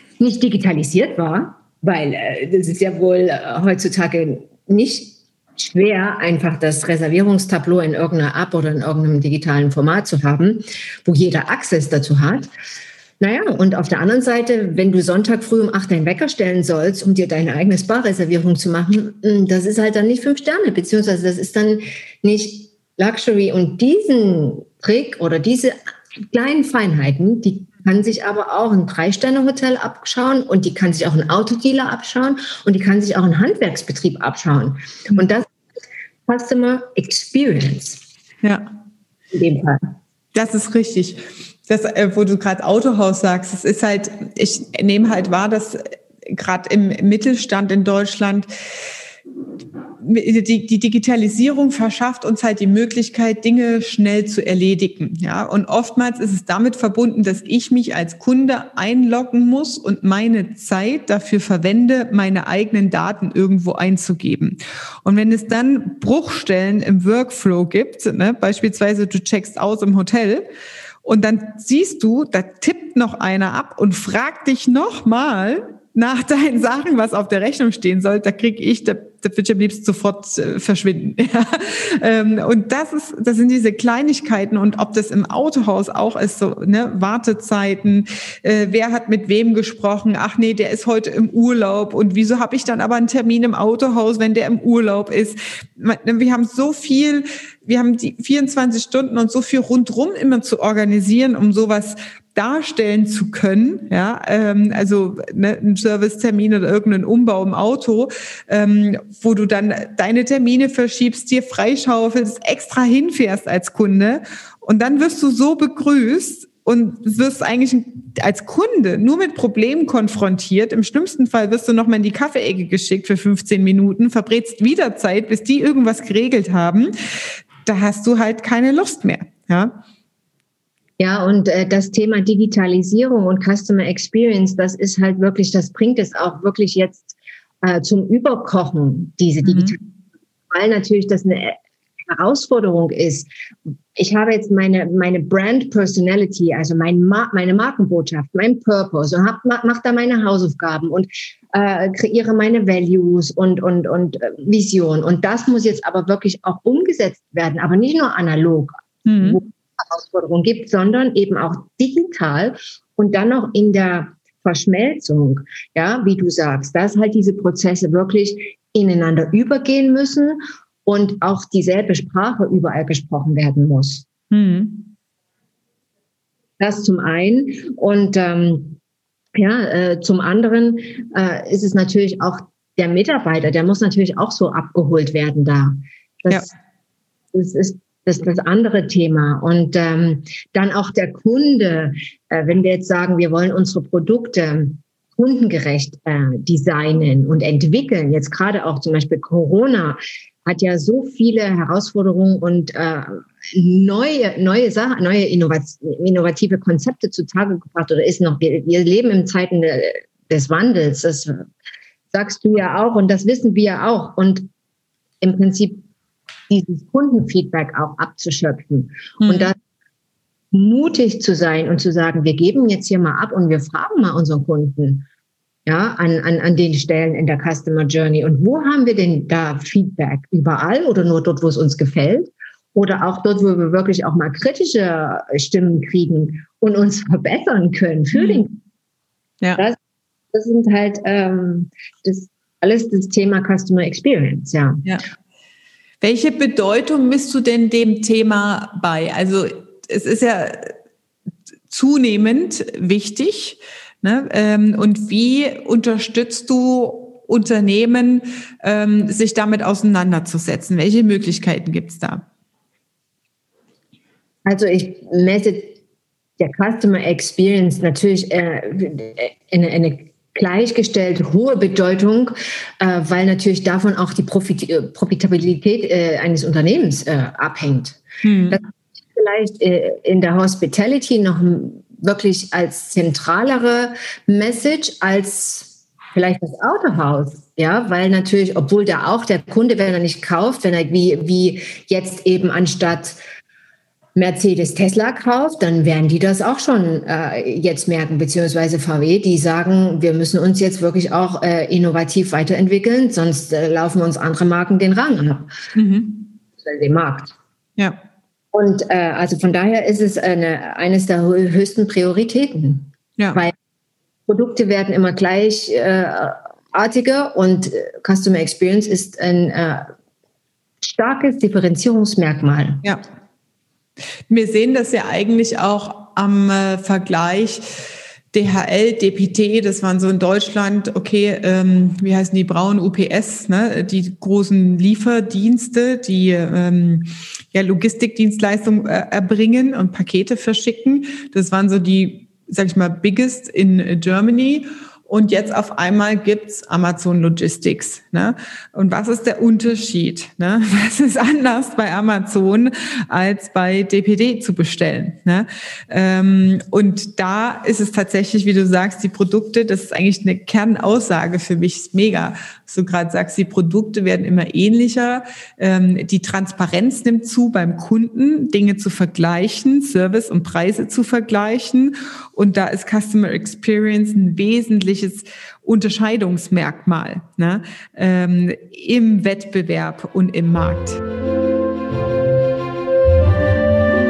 nicht digitalisiert war, weil äh, das ist ja wohl äh, heutzutage nicht schwer, einfach das Reservierungstableau in irgendeiner App oder in irgendeinem digitalen Format zu haben, wo jeder Access dazu hat. Naja, und auf der anderen Seite, wenn du Sonntag früh um acht deinen Wecker stellen sollst, um dir deine eigene Spa-Reservierung zu machen, hm, das ist halt dann nicht fünf Sterne, beziehungsweise das ist dann nicht Luxury. Und diesen Trick oder diese kleinen Feinheiten, die kann sich aber auch ein Drei-Sterne-Hotel abschauen und die kann sich auch ein Autodealer abschauen und die kann sich auch ein Handwerksbetrieb abschauen. Und das ist Customer Experience. Ja. In dem Fall. Das ist richtig. Das, äh, wo du gerade Autohaus sagst, es ist halt, ich nehme halt wahr, dass gerade im Mittelstand in Deutschland die, Digitalisierung verschafft uns halt die Möglichkeit, Dinge schnell zu erledigen. Ja, und oftmals ist es damit verbunden, dass ich mich als Kunde einloggen muss und meine Zeit dafür verwende, meine eigenen Daten irgendwo einzugeben. Und wenn es dann Bruchstellen im Workflow gibt, ne, beispielsweise du checkst aus im Hotel, und dann siehst du, da tippt noch einer ab und fragt dich nochmal nach deinen Sachen, was auf der Rechnung stehen soll, da kriege ich, da da würde ich am liebsten sofort äh, verschwinden. Ja. Ähm, und das ist, das sind diese Kleinigkeiten und ob das im Autohaus auch ist, so ne, Wartezeiten, äh, wer hat mit wem gesprochen, ach nee, der ist heute im Urlaub und wieso habe ich dann aber einen Termin im Autohaus, wenn der im Urlaub ist? Wir haben so viel, wir haben die 24 Stunden und so viel rundrum immer zu organisieren, um sowas darstellen zu können, ja, ähm, also ne, ein Servicetermin oder irgendeinen Umbau im Auto, ähm, wo du dann deine Termine verschiebst, dir freischaufelst, extra hinfährst als Kunde und dann wirst du so begrüßt und wirst eigentlich als Kunde nur mit Problemen konfrontiert. Im schlimmsten Fall wirst du nochmal in die Kaffeeecke geschickt für 15 Minuten, verbrätst wieder Zeit, bis die irgendwas geregelt haben. Da hast du halt keine Lust mehr, ja. Ja, und äh, das Thema Digitalisierung und Customer Experience, das ist halt wirklich, das bringt es auch wirklich jetzt äh, zum Überkochen, diese. Digitalisierung, mhm. weil natürlich das eine Herausforderung ist. Ich habe jetzt meine, meine Brand Personality, also mein Mar meine Markenbotschaft, mein Purpose und hab, mach da meine Hausaufgaben und äh, kreiere meine Values und, und, und äh, Vision. Und das muss jetzt aber wirklich auch umgesetzt werden, aber nicht nur analog. Mhm Herausforderung gibt, sondern eben auch digital und dann noch in der Verschmelzung, ja, wie du sagst, dass halt diese Prozesse wirklich ineinander übergehen müssen und auch dieselbe Sprache überall gesprochen werden muss. Mhm. Das zum einen. Und ähm, ja, äh, zum anderen äh, ist es natürlich auch der Mitarbeiter, der muss natürlich auch so abgeholt werden da. Das, ja. das ist das ist das andere Thema. Und ähm, dann auch der Kunde, äh, wenn wir jetzt sagen, wir wollen unsere Produkte kundengerecht äh, designen und entwickeln, jetzt gerade auch zum Beispiel Corona hat ja so viele Herausforderungen und äh, neue, neue Sachen, neue innovative Konzepte zutage gebracht oder ist noch, wir, wir leben in Zeiten des Wandels, das sagst du ja auch und das wissen wir auch. Und im Prinzip dieses Kundenfeedback auch abzuschöpfen. Mhm. Und da mutig zu sein und zu sagen, wir geben jetzt hier mal ab und wir fragen mal unseren Kunden, ja, an, an, an den Stellen in der Customer Journey. Und wo haben wir denn da Feedback? Überall oder nur dort, wo es uns gefällt? Oder auch dort, wo wir wirklich auch mal kritische Stimmen kriegen und uns verbessern können für mhm. den. Ja. Das, das sind halt ähm, das alles das Thema Customer Experience, ja. ja. Welche Bedeutung misst du denn dem Thema bei? Also es ist ja zunehmend wichtig. Ne? Ähm, und wie unterstützt du Unternehmen, ähm, sich damit auseinanderzusetzen? Welche Möglichkeiten gibt es da? Also ich messe der Customer Experience natürlich äh, eine, eine gleichgestellt hohe Bedeutung, äh, weil natürlich davon auch die Profit äh, Profitabilität äh, eines Unternehmens äh, abhängt. Hm. Das ist vielleicht äh, in der Hospitality noch wirklich als zentralere Message als vielleicht das Autohaus. Ja, weil natürlich, obwohl da auch der Kunde, wenn er nicht kauft, wenn er wie, wie jetzt eben anstatt Mercedes Tesla kauft, dann werden die das auch schon äh, jetzt merken, beziehungsweise VW, die sagen, wir müssen uns jetzt wirklich auch äh, innovativ weiterentwickeln, sonst äh, laufen uns andere Marken den Rang ab. Mhm. Den Markt. Ja. Und äh, also von daher ist es eine, eines der höchsten Prioritäten. Ja. Weil Produkte werden immer gleichartiger äh, und äh, Customer Experience ist ein starkes Differenzierungsmerkmal. Ja. Wir sehen das ja eigentlich auch am äh, Vergleich DHL, DPT, das waren so in Deutschland, okay, ähm, wie heißen die Braun UPS, ne? die großen Lieferdienste, die ähm, ja Logistikdienstleistungen äh, erbringen und Pakete verschicken. Das waren so die, sag ich mal, biggest in Germany. Und jetzt auf einmal gibt's Amazon Logistics. Ne? Und was ist der Unterschied? Ne? Was ist anders bei Amazon als bei DPD zu bestellen? Ne? Ähm, und da ist es tatsächlich, wie du sagst, die Produkte, das ist eigentlich eine Kernaussage für mich, ist mega. Was du gerade sagst, die Produkte werden immer ähnlicher. Ähm, die Transparenz nimmt zu beim Kunden, Dinge zu vergleichen, Service und Preise zu vergleichen. Und da ist Customer Experience ein wesentliches Unterscheidungsmerkmal ne, ähm, im Wettbewerb und im Markt.